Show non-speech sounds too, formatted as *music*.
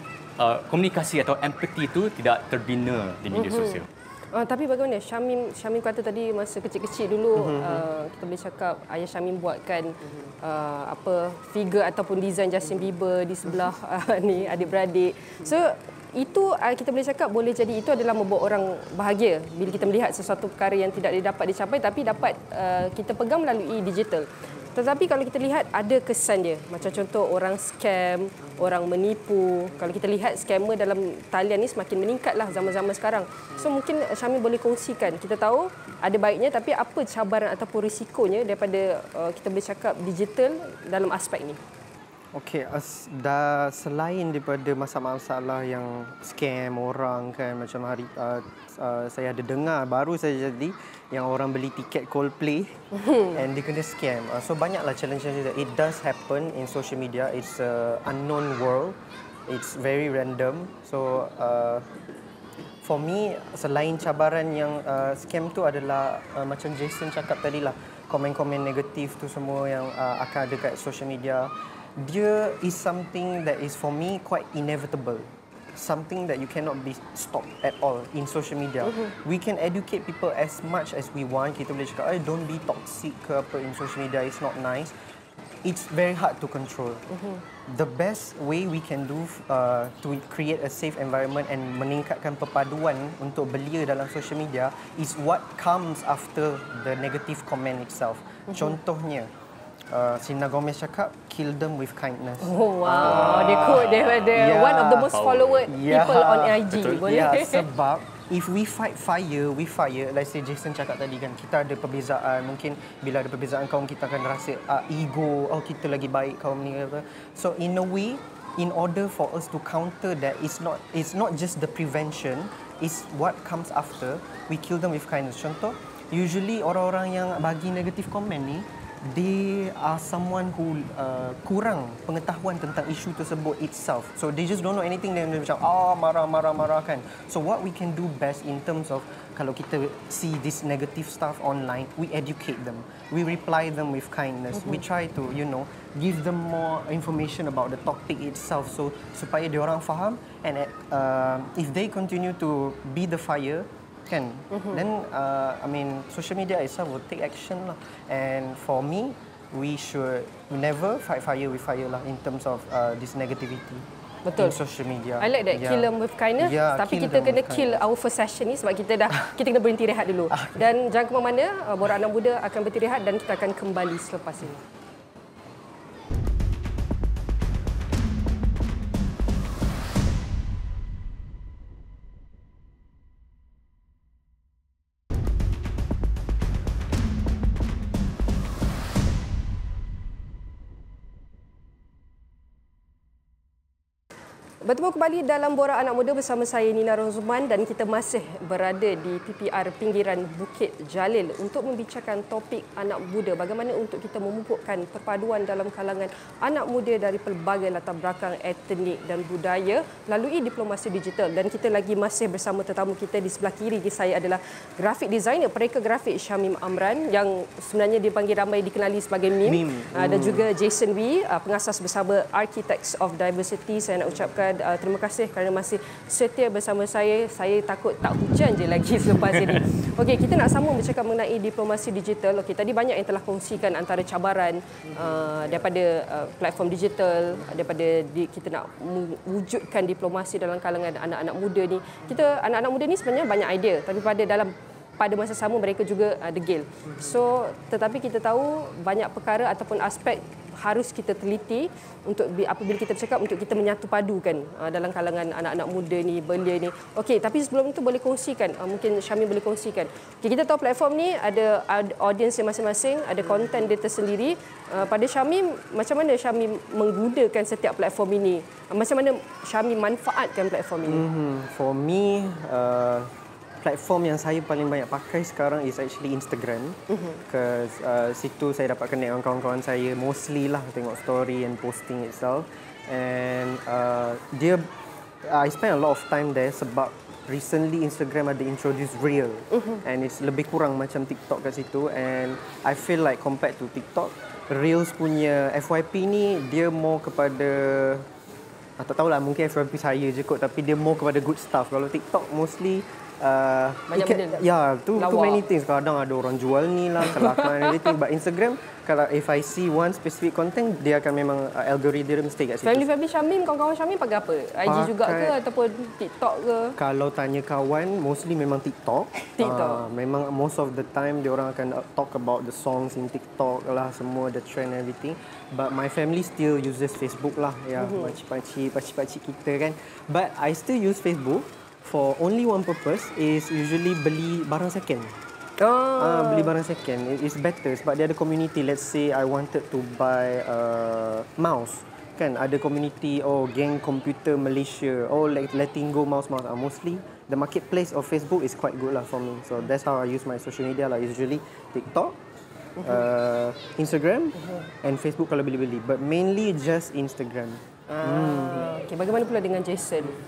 uh, komunikasi atau empathy itu tidak terbina di media mm-hmm. sosial. Uh, tapi bagaimana Syamim Syamim kata tadi masa kecil-kecil dulu mm-hmm. uh, kita boleh cakap ayah Syamim buatkan uh, apa figure ataupun design Justin Bieber di sebelah uh, *laughs* ni adik-beradik. So itu uh, kita boleh cakap boleh jadi itu adalah membuat orang bahagia bila kita melihat sesuatu perkara yang tidak dapat dicapai tapi dapat uh, kita pegang melalui digital. Tetapi kalau kita lihat ada kesan dia. Macam contoh orang scam, orang menipu. Kalau kita lihat scammer dalam talian ni semakin meningkatlah zaman-zaman sekarang. So mungkin Syamil boleh kongsikan. Kita tahu ada baiknya tapi apa cabaran ataupun risikonya daripada uh, kita boleh cakap digital dalam aspek ini? Okey, dah selain daripada masalah-masalah yang scam orang kan macam hari uh, uh, saya ada dengar baru saja jadi yang orang beli tiket Coldplay *laughs* and dia kena scam. Uh, so banyaklah challenge that it does happen in social media. It's a unknown world. It's very random. So uh, for me selain cabaran yang uh, scam tu adalah uh, macam Jason cakap tadi lah komen-komen negatif tu semua yang uh, akan ada kat social media dia is something that is for me quite inevitable something that you cannot be stopped at all in social media mm-hmm. we can educate people as much as we want kita boleh cakap eh don't be toxic ke apa in social media it's not nice it's very hard to control mm-hmm. the best way we can do uh, to create a safe environment and meningkatkan perpaduan untuk belia dalam social media is what comes after the negative comment itself mm-hmm. contohnya uh, Selena Gomez cakap kill them with kindness. Oh wow, uh, dia quote daripada yeah. one of the most followed yeah. people on IG. Betul. Boleh? Yeah, *laughs* sebab if we fight fire with fire, let's say Jason cakap tadi kan, kita ada perbezaan. Mungkin bila ada perbezaan kaum kita akan rasa uh, ego, oh kita lagi baik kaum ni. So in a way, in order for us to counter that, it's not it's not just the prevention, it's what comes after. We kill them with kindness. Contoh, usually orang-orang yang bagi negatif komen ni, they are someone who uh, kurang pengetahuan tentang isu tersebut itself. So they just don't know anything dan macam ah marah marah marah kan. So what we can do best in terms of kalau kita see this negative stuff online, we educate them. We reply them with kindness. Mm-hmm. We try to you know give them more information about the topic itself so supaya dia orang faham and uh, if they continue to be the fire kan mm-hmm. then uh, I mean social media itself will take action lah and for me we should never fight fire with fire lah in terms of uh, this negativity Betul. In social media. I like that. Yeah. Kill them with kindness. Yeah, tapi kita kena kill our first session ni sebab kita dah *laughs* kita kena berhenti rehat dulu. Ah, dan jangan ke mana-mana, uh, Borak Anak Muda akan berhenti rehat dan kita akan kembali selepas ini. Bertemu kembali dalam Borak Anak Muda bersama saya Nina Rozman dan kita masih berada di PPR pinggiran Bukit Jalil untuk membicarakan topik anak muda. Bagaimana untuk kita memupukkan perpaduan dalam kalangan anak muda dari pelbagai latar belakang etnik dan budaya melalui diplomasi digital. Dan kita lagi masih bersama tetamu kita di sebelah kiri saya adalah grafik designer pereka grafik Syamim Amran yang sebenarnya dipanggil ramai dikenali sebagai Mim, Mim. Uh, dan juga Jason Wee uh, pengasas bersama Architects of Diversity. Saya nak ucapkan uh, terima kasih kerana masih setia bersama saya. Saya takut tak hujan je lagi *laughs* selepas ini. Okey, kita nak sambung bercakap mengenai diplomasi digital. Okey, tadi banyak yang telah kongsikan antara cabaran uh, daripada uh, platform digital, daripada di, kita nak wujudkan diplomasi dalam kalangan anak-anak muda ni. Kita anak-anak muda ni sebenarnya banyak idea, tapi pada dalam pada masa sama mereka juga uh, degil. So tetapi kita tahu banyak perkara ataupun aspek harus kita teliti untuk apabila kita bercakap untuk kita menyatu padukan uh, dalam kalangan anak-anak muda ni belia ni. Okey, tapi sebelum itu boleh kongsikan uh, mungkin Syamil boleh kongsikan. Okay, kita tahu platform ni ada audience masing-masing, ada konten dia tersendiri. Uh, pada Syamil macam mana Syamil menggunakan setiap platform ini? Uh, macam mana Syamil manfaatkan platform ini? Mm-hmm. For me uh platform yang saya paling banyak pakai sekarang is actually Instagram. Mm-hmm. uh, situ saya dapat connect dengan kawan-kawan saya mostly lah tengok story and posting itself. And uh, dia, I spend a lot of time there sebab recently Instagram ada introduce Reel. Mm-hmm. And it's lebih kurang macam TikTok kat situ. And I feel like compared to TikTok, Reels punya FYP ni dia more kepada ah, tak tahulah mungkin FYP saya je kot tapi dia more kepada good stuff. Kalau TikTok mostly uh, Banyak can- benda. Ya, too, too Lawa. many things. Kadang ada orang jual ni lah, kelakar and everything. But Instagram, kalau if I see one specific content, dia akan memang uh, algorithm stay kat situ. Family-family Syamim, kawan-kawan Syamim pakai apa? IG juga ke Pakai- ataupun TikTok ke? Kalau tanya kawan, mostly memang TikTok. TikTok. Uh, memang most of the time dia orang akan uh, talk about the songs in TikTok lah, semua the trend and everything. But my family still uses Facebook lah, ya, Mhm. pakcik-pakcik, pakcik-pakcik kita kan. But I still use Facebook for only one purpose is usually beli barang second. Oh. Ah, beli barang second It- it's better sebab dia ada community. Let's say I wanted to buy a mouse. Kan ada community oh geng komputer Malaysia. Oh like letting go mouse mouse. Ah, mostly the marketplace of Facebook is quite good lah for me. So that's how I use my social media lah. Usually TikTok, uh, Instagram and Facebook kalau beli-beli. But mainly just Instagram. Ah, okay. Bagaimana pula dengan Jason?